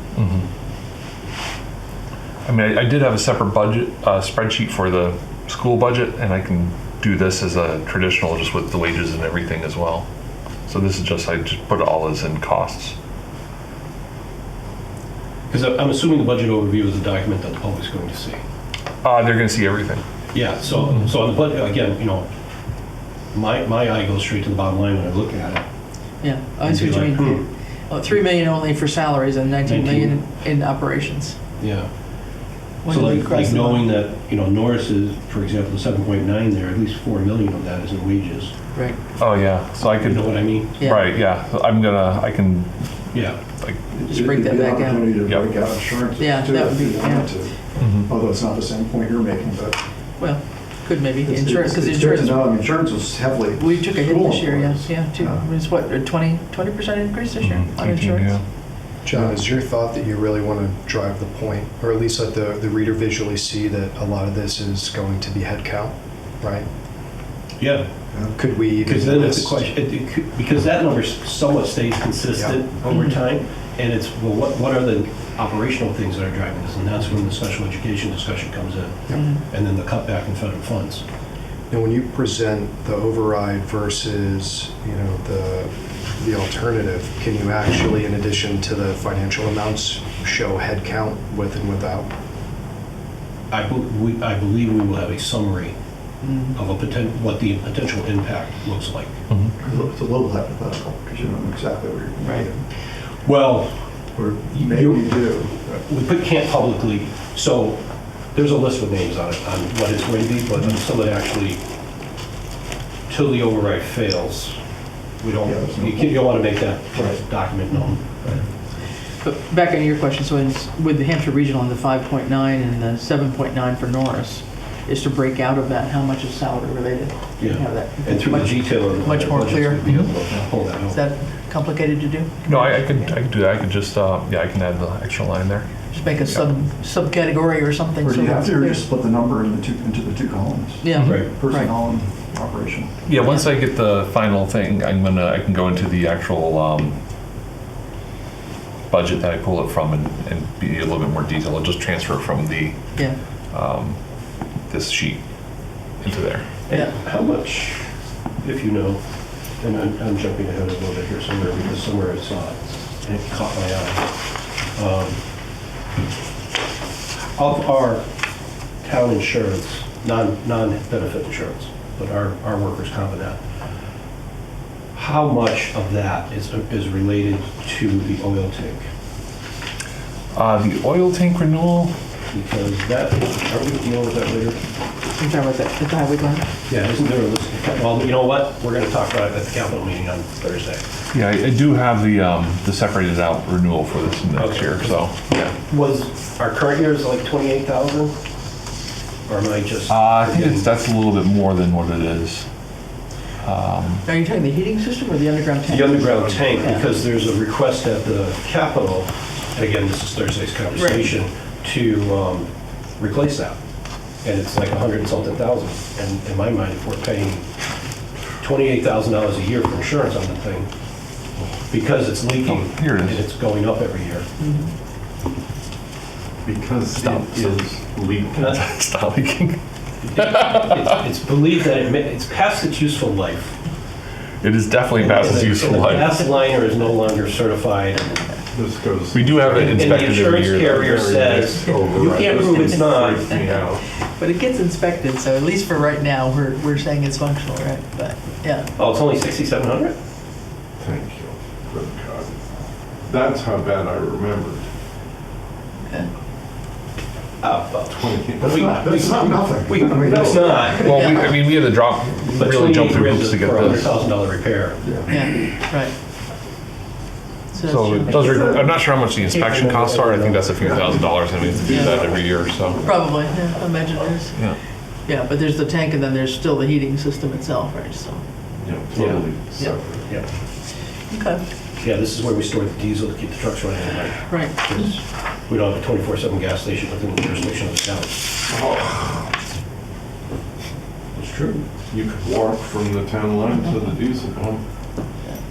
I mean, I, I did have a separate budget uh, spreadsheet for the school budget, and I can do this as a traditional, just with the wages and everything as well. So this is just I just put it all as in costs. Because I'm assuming the budget overview is a document that the public's going to see. Uh, they're going to see everything. Yeah, so, so on the budget, again, you know, my, my eye goes straight to the bottom line when I look at it. Yeah, I see And what be you like, mean. Oh, Three million only for salaries and nineteen million in operations. Yeah. When So do we like, cross like the knowing line? that, you know, Norris is, for example, the 7.9 there, at least 4 million of that is in wages. Right, Oh yeah. So I You could. know what I mean? yeah. Right. Yeah. So I'm gonna. I can. Yeah. Just break that back out. It'd be an opportunity to Yep. break out insurance. Yeah, too, that if would you be- wanted yeah. to. Mm-hmm. Although it's not the same point you're making, but. Well, could maybe, it's- insurance, it's- because it's good to insurance, know. I mean, Insurance was heavily. we took a hit school this year, yeah, employees. yeah, too. Uh. Yeah. I mean, It's what, a twenty, twenty percent increase this year Mhm, on 19, insurance? yeah. John, is your thought that you really want to drive the point, or at least let the, the reader visually see that a lot of this is going to be headcount, right? Yeah. Could we even Because then it's a list- question, it- it could- because that number somewhat stays consistent over time, and it's, well, what, what are the operational things that are driving this? And that's when the special education discussion comes in, and then the cutback in federal funds. Now, when you present the override versus, you know, the, the alternative, can you actually, in addition to the financial amounts, show headcount with and without? I, bel- we- I believe we will have a summary Mm-hmm. of a potent, what the potential impact looks like. It's a little hypothetical, because you don't know exactly where you're. Right. Well, Or maybe You- you do. we put- can't publicly, so there's a list with names on it, on what it's going to be, but until it actually, till the override fails, we don't, Yeah, there's no- you can't- you don't want to make that Right. document known. But back on your question, so in- with the Hampshire Regional and the five point nine and the seven point nine for Norris, is to break out of that, how much is salary related? Yeah. Have that- And through the Much- detail of the much more budgets, clear. we'd be able to pull that Is out. that complicated to do? No, I, I could. I could do that. I could just. Uh, yeah. I can add the extra line there. Just make a sub, subcategory or something? Or so do you have it's to, or clear. just split the number into two, into the two columns? Yeah. Right. Personnel and operation. Yeah. Once I get the final thing, I'm gonna. I can go into the actual um, budget that I pull it from and, and be a little bit more detailed. I'll just transfer from the Yeah, this sheet into there. yeah. How much, if you know, and I'm, I'm jumping ahead a little bit here somewhere, because somewhere I saw it, and it caught my eye. Um, Of our town insurance, non, non-benefit insurance, but our, our workers' comp and that, how much of that is, is related to the oil tank? Uh, the oil tank renewal. Because that, are we dealing with that later? You're talking about that, the highway plan? Yeah, isn't there a list? Well, you know what? We're going to talk about it at the capital meeting on Thursday. Yeah, I I do have the, um, the separated out renewal for this next Okay. year, so. yeah. Was, our current year is like 28,000? Or am I just? Uh, I think forgetting? it's, that's a little bit more than what it is. Are you talking the heating system or the underground tank? The underground tank, Yeah. because there's a request at the Capitol, and again, this is Thursday's conversation, to um, replace that. And it's like 100 and something thousand. And in my mind, if we're paying $28,000 a year for insurance on the thing, because it's leaking. Oh, here it is. And it's going up every year. Because Stop. it is legal. Stop leaking. It's it's believed that it, ma- it's past its useful life. It is definitely And past the- its useful and The life. gas liner is no longer certified. This goes. We do have it And the inspected every insurance year. carrier says, you can't prove it's not. Yeah. But it gets inspected, so at least for right now, we're, we're saying it's functional, right? But, yeah, Oh, it's only 6,700? Thank you. Good God. That's how bad I remembered. Oh, well, Twenty- That's We- not, that's not nothing. we, I mean, no, it's not. Well, we, I mean, we had to drop, But really 28 jump through grand hoops to is get For a hundred this. thousand dollar repair. yeah, right. So that's So true. it does, re- I'm not sure how much the inspection costs are. I think that's a few thousand dollars and we have to do that every year, so. Probably, yeah, I imagine there's, Yeah. yeah, but there's the tank and then there's still the heating system itself, right, so, Yeah, totally separate. Yeah, okay, yeah, this is where we store the diesel to keep the trucks running at night. right. 'cause We don't have a 24/7 gas station within the jurisdiction of the town. Oh. It's true. You could walk from the town line to the diesel pump.